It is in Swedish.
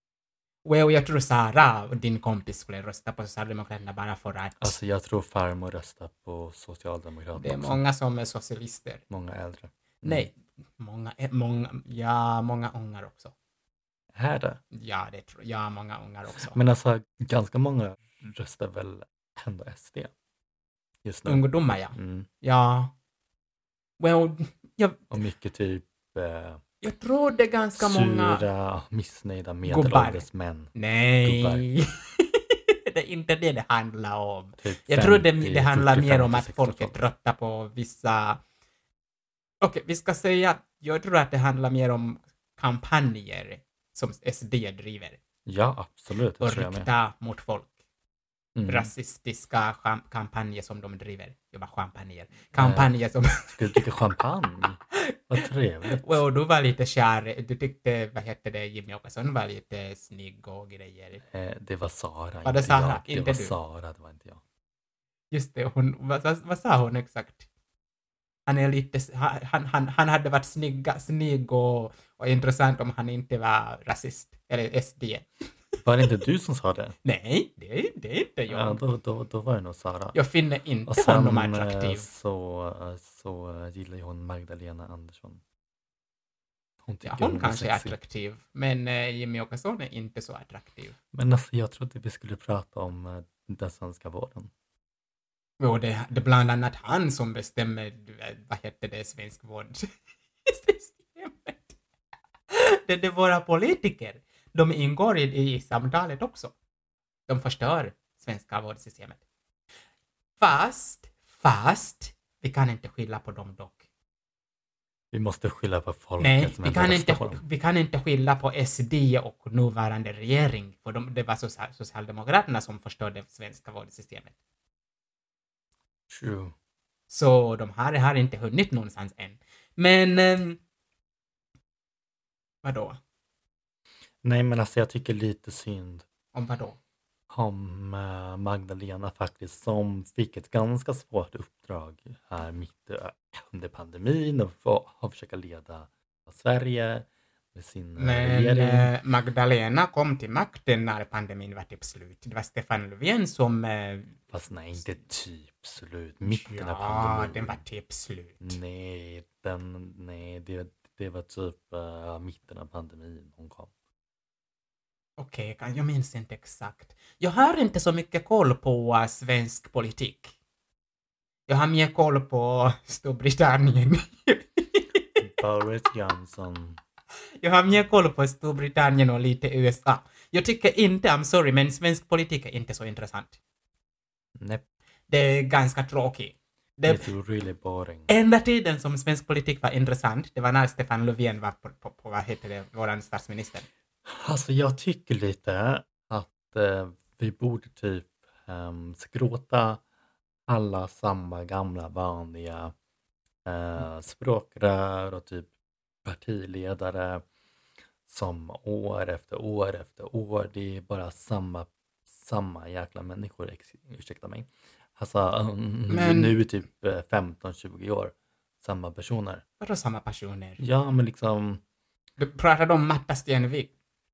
Well, jag tror Sara, din kompis, skulle rösta på Socialdemokraterna bara för att Alltså jag tror farmor röstar på socialdemokraterna det är också. Mm. många som är socialister. Många äldre. Mm. Nej, många, eh, många, ja, många ungar också. Här då. Ja, det tror jag. Ja, många ungar också. Men alltså ganska många röstar väl ändå SD. Just nu. Ungdomar, ja. Mm. Ja. Well, jag, Och mycket typ eh, jag tror det är ganska många... Sura, missnöjda medelålders män. Nej. det är inte det det handlar om. Typ Jag tror det, 50, det handlar 40, mer om 50, att folk är 60. trötta på vissa... Okej, vi ska säga att jag tror att det handlar mer om kampanjer som SD driver Ja, absolut. Det och tror jag med. rikta mot folk. Mm. rasistiska cham- kampanjer som de driver. Jag bara champagner. Kampanjer som... Ska du dricka champagne? Vad trevligt. Well, du var lite kär. Du tyckte, vad hette det, Jimmy Åkesson var lite snygg och grejer. Eh, det var Sara, Var det inte Sara? jag. Det Inte var du? Sara, det var inte jag. Just det, hon, vad, vad, vad sa hon exakt? Han är lite, han, han, han hade varit snygga, snygg och, och intressant om han inte var rasist. Eller SD. Var det inte du som sa det? Nej, det, det är inte jag. Ja, då, då, då var det nog Sara. Jag finner inte Och sen honom eh, attraktiv. så, eh, så eh, gillar ju hon Magdalena Andersson. Hon tycker Ja, hon kanske sexig. är attraktiv, men eh, Jimmy Åkesson är inte så attraktiv. Men alltså, jag trodde vi skulle prata om eh, den svenska vården. Jo, det, det är bland annat han som bestämmer, eh, vad heter det, svensk vård. systemet. det, det är våra politiker. De ingår i, i samtalet också. De förstör svenska vårdsystemet. Fast, fast, vi kan inte skylla på dem dock. Vi måste skylla på folket Nej, som vi ändå kan, röstar inte, på dem. vi kan inte skylla på SD och nuvarande regering, för de, det var social, Socialdemokraterna som förstörde svenska vårdsystemet. True. Så de här har inte hunnit någonstans än. Men... Eh, vadå? Nej, men alltså jag tycker lite synd Om vadå? om eh, Magdalena faktiskt som fick ett ganska svårt uppdrag här mitt ö- under pandemin och få- och försöka leda Sverige med sin eh, Men regering. eh, Magdalena kom till makten när pandemin var typ slut. Det var Stefan Löfven som... Eh, Fast nej, inte typ slut. Mitten av ja, pandemin. Mm. den var typ slut. Nej, den, nej det, det var typ eh, mitten av pandemin hon kom. Okej, kan- jag minns inte exakt. Jag har inte så mycket koll på eh, svensk politik. Jag har mer koll på Storbritannien. Boris Johnson. Jag har mer koll på Storbritannien och lite USA. Jag tycker inte, I'm sorry, men svensk politik är inte så intressant. Nej, Det är ganska tråkigt. Det, it's really boring. enda tiden som svensk politik var intressant, det var när Stefan Löfven var på, på, på vad heter det, våran statsminister. Alltså jag tycker lite att eh, vi borde typ um, skråta alla samma gamla vanliga eh, språkrör och typ partiledare som år efter år efter år, det är bara samma, samma jäkla människor, ex- ursäkta mig. Alltså mm, Men- nu typ eh, 15-20 år, samma personer. Vadå samma personer? Ja men liksom Du pratade om Märta Stenevi